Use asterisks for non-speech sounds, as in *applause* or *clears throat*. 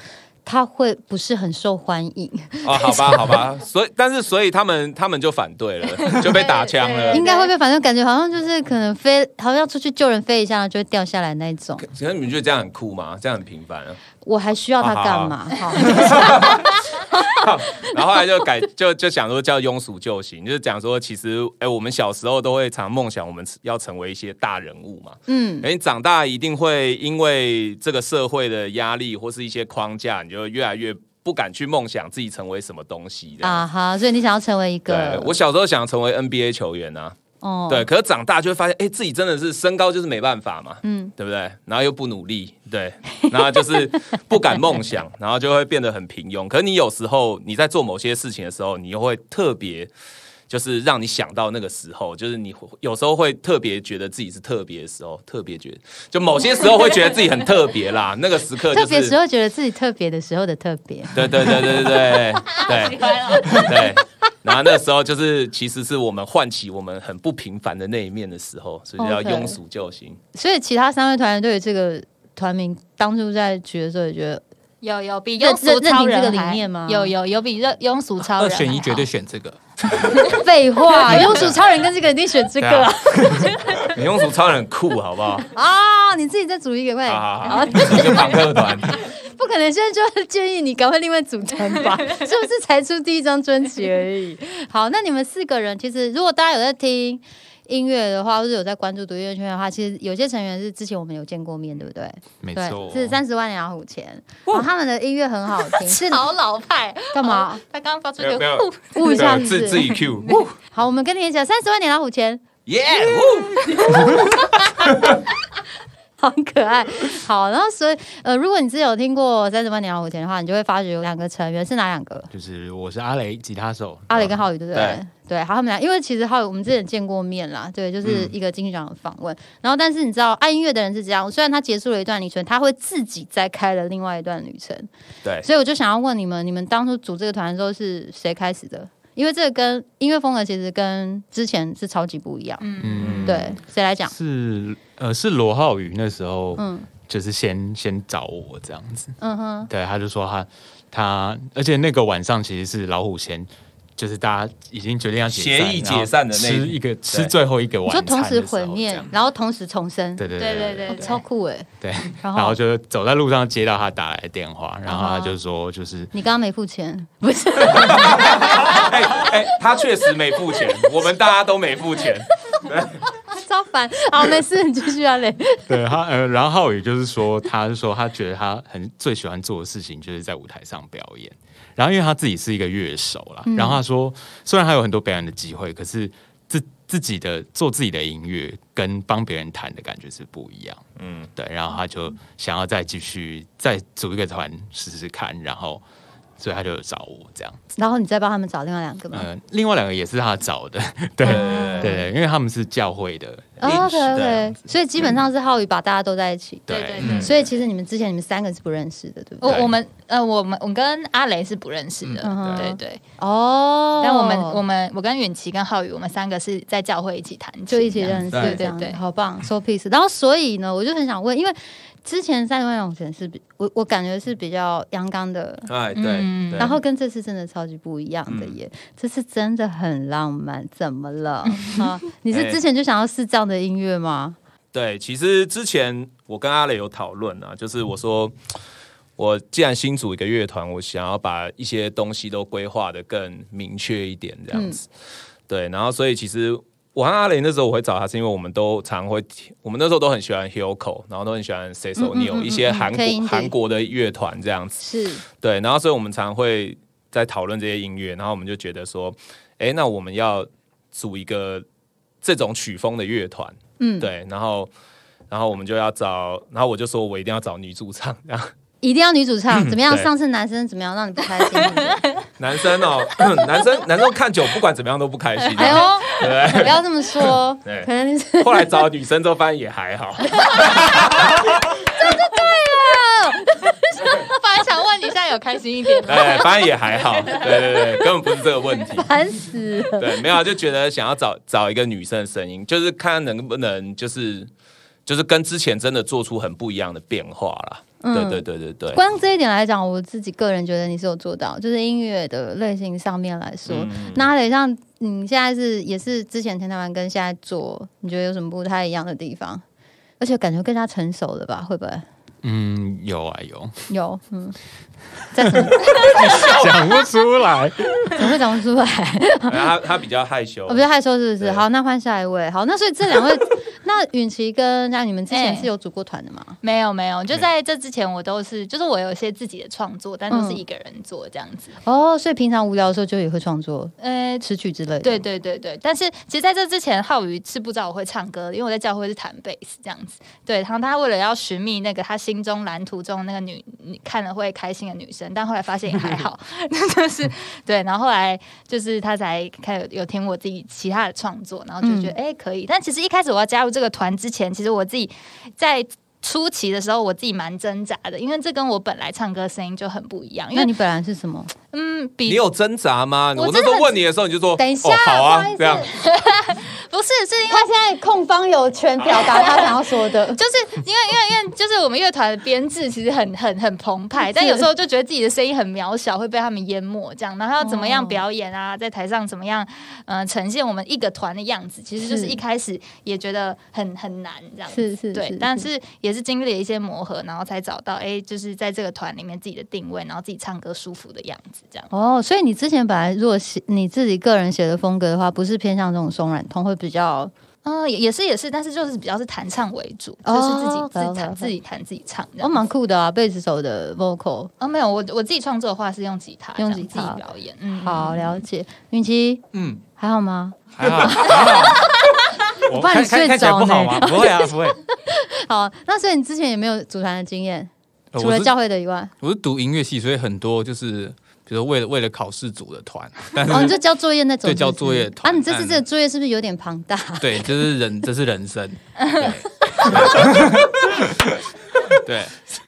他会不是很受欢迎，哦，好 *laughs* 吧，好吧。所以但是所以他们他们就反对了，就被打枪了对应。该会被反正感觉好像就是可能飞，好像出去救人飞一下就会掉下来那一种。可是你们觉得这样很酷吗？这样很平凡啊？我还需要他干嘛？好，然后后来就改，就就想说叫庸俗救星，就是讲说其实，哎、我们小时候都会常梦想我们要成为一些大人物嘛，嗯，哎、你长大一定会因为这个社会的压力或是一些框架，你就越来越不敢去梦想自己成为什么东西这样 *laughs* 啊哈，所以你想要成为一对个，我小时候想成为 NBA 球员啊，哦对，，可是长大就会发现，哎、自己真的是身高就是没办法嘛，嗯，对不对？然后又不努力，对，然后就是不敢梦想， *laughs* 然后就会变得很平庸。可是你有时候你在做某些事情的时候，你又会特别，就是让你想到那个时候，就是你会有时候会特别觉得自己是特别的时候，特别觉得，就某些时候会觉得自己很特别 *laughs* 啦。那个时刻就特别时是，候觉得自己特别的时候的特别，对对对对对 *laughs* 对哎对 *laughs* 对。然后那时候就是，其实是我们唤起我们很不平凡的那一面的时候，所以叫 OK 庸俗救星。所以其他三位团员对于这个团名当初在取的时候也觉得有有比认庸俗超人认定这个还理念吗有有有比庸庸俗超二人选一还好绝对选这个，废 *laughs* 话，庸俗超人跟这个一定选这个啊！你庸俗超人很酷，好 *laughs* 不好？啊，你自己再组一个快点，好好好好，就朋克团。 *laughs* 不可能现在就建议你赶快另外组团 *laughs* 吧，是不是才出第一张专辑而已？好，那你们四个人其实如果大家有在听音乐的话，或者有在关注独立音乐圈的话，其实有些成员是之前我们有见过面，对不对？没对，错，是三十万年老虎钳，然后他们的音乐很好 *laughs* 听，是好老派，干嘛他刚刚发出没一有没有个酷悟一下是不自自是？己 *laughs* Q，好，我们跟你一起来，三十万年老虎钳。耶！ *laughs* 好可爱。好，然后所以呃，如果你是有听过《三十万年老虎钳》的话，你就会发觉有两个成员是哪两个？就是我是阿雷吉他手，阿雷跟浩宇，对不对？对对，好，他们俩，因为其实浩宇我们之前见过面啦，对，嗯就是一个金曲奖的访问。然后，但是你知道，爱音乐的人是这样，虽然他结束了一段旅程，他会自己再开了另外一段旅程。 *laughs* 对，所以我就想要问你们，你们当初组这个团的时候是谁开始的？因为这个跟音乐风格其实跟之前是超级不一样。嗯，对，谁来讲？是呃是罗浩宇那时候嗯就是先先找我这样子，嗯哼，对，他就说他他，而且那个晚上其实是老虎先。就是大家已经决定要解散协议解散的那然后吃一个吃最后一个你晚说餐同时的时候毁灭这样，然后同时重生。对对对对对对哦超酷哎！对，然然后啊后就走在路上接到他打来的电话，然后他就说就是你刚刚没付钱，不是？ *laughs* 哎哎，他确实没付钱，我们大家都没付钱。超烦。好，没事，你继续啊，磊。 *laughs* 对他呃，然后浩宇就是说，他是说他觉得他很最喜欢做的事情就是在舞台上表演。然后因为他自己是一个乐手啦，嗯然后他说虽然他有很多表演的机会，可是自自己的做自己的音乐跟帮别人弹的感觉是不一样。嗯嗯，对，然后他就想要再继续再组一个团试试看，然后所以他就找我这样。然后你再帮他们找另外两个嘛。嗯呃，另外两个也是他找的， *laughs* 对对对，因为他们是教会的领 OK 袖这样 OK，子所以基本上是浩宇把大家都在一起。对对对嗯对。所以其实你们之前你们三个是不认识的，对不我对？我们呃，我们我跟阿雷是不认识的，嗯哼对对。哦，但我们我们我跟允琪跟浩宇，我们三个是在教会一起弹琴这就样，一起认识，对这对样对。好棒，so peace。然后所以呢，我就很想问，因为之前三十万永泉是比我我感觉是比较阳刚的哎，对，嗯对然后跟这次真的超级不一样的耶，这次真的很浪漫，怎么了？啊，你是之前就想要试这样的音乐吗？对，其实之前我跟阿磊有讨论啊，就是我说，我既然新组一个乐团，我想要把一些东西都规划的更明确一点，这样子。对，然后所以其实我和阿磊那时候我会找他，是因为我们都常会听，我们那时候都很喜欢 Hilco，然后都很喜欢 Say So New，、一些韩可以国理解韩国的乐团这样子。是，对，然后所以我们常会在讨论这些音乐，然后我们就觉得说，哎，那我们要组一个这种曲风的乐团，嗯，，对，然后然后我们就要找，然后我就说我一定要找女主唱，这样一定要女主唱，怎么样？对上次男生怎么样让你不开心？男生哦， *clears throat* 男生男生看久不管怎么样都不开心， *laughs* 哎呦，对不不要这么说，对可能你是对？后来找女生之后发现也还好，我本来想问你现在有开心一 *laughs* 点吗？哎，发现也还好，对对对，根本不是这个问题，烦死了。 *laughs* 对，没有就觉得想要找找一个女生的声音，就是看能不能就是就是跟之前真的做出很不一样的变化啦。嗯对对对对对，光这一点来讲，我自己个人觉得你是有做到，就是音乐的类型上面来说，嗯那得像你现在是也是之前天台湾跟现在做，你觉得有什么不太一样的地方？而且感觉更加成熟了吧？会不会？嗯，有啊有，有，嗯，在怎么讲不出来。怎么会讲不出来？ *laughs* 然后他他比较害羞我比，较害羞，是不是？对好，那换下一位。好，那所以这两位， *laughs* 那允琪跟那你们之前哎是有组过团的吗？没有没有，就在这之前我都是，就是我有一些自己的创作，但都是嗯一个人做这样子。哦，所以平常无聊的时候就也会创作呃，词曲之类的。对，对对对，但是其实在这之前，浩宇是不知道我会唱歌的，因为我在教会是弹贝斯这样子。对，然后他为了要寻觅那个他心中蓝图中那个女女看了会开心的女生，但后来发现也还 *laughs* 好，就是对。然后后来就是他才开始有听我自己其他的创作，然后就觉嗯得哎、诶可以。但其实一开始我要加入这个团之前，其实我自己在。初期的时候，我自己蛮挣扎的，因为这跟我本来唱歌声音就很不一样。因那为你本来是什么？嗯，比你有挣扎吗？我我真的那时候很问你的时候，你就说等一下哦，好不啊好意，思这样不是是因为。。他现在控方有权表达他 *laughs* 想要说的就是因为因为因为就是我们乐团的编制其实很很很澎湃，但有时候就觉得自己的声音很渺小，会被他们淹没这样。然后要怎么哦样表演啊，在台上怎么样，呃，呈现我们一个团的样子，其实就是是一开始也觉得很很难这样子。是是对，但是也是经历了一些磨合，然后才找到哎、就是在这个团里面自己的定位，然后自己唱歌舒服的样子这样。哦，所以你之前本来如果写你自己个人写的风格的话，不是偏向这种松软通，会比较嗯、也也是也是，但是就是比较是弹唱为主，哦就是自己自己了解弹了解自己弹自己唱这哦样子。蛮酷的啊，贝斯手的 vocal。哦，没有，我我自己创作的话是用吉他，用这样吉他自己表演。嗯，好，了解。允琪嗯，还好吗？*laughs* 还好，还好。我怕看你睡看看起来着不好呢 *laughs* 吗？不会啊，不会。好，那所以你之前也没有组团的经验，呃除我了是教会的以外，我是读音乐系，所以很多就是比如说为了为了考试组的 *laughs* 团，但哦，你是就交作业那种对是不交是，作业啊，团你这次但这个作业是不是有点庞大？对，这是人这是人生，对对，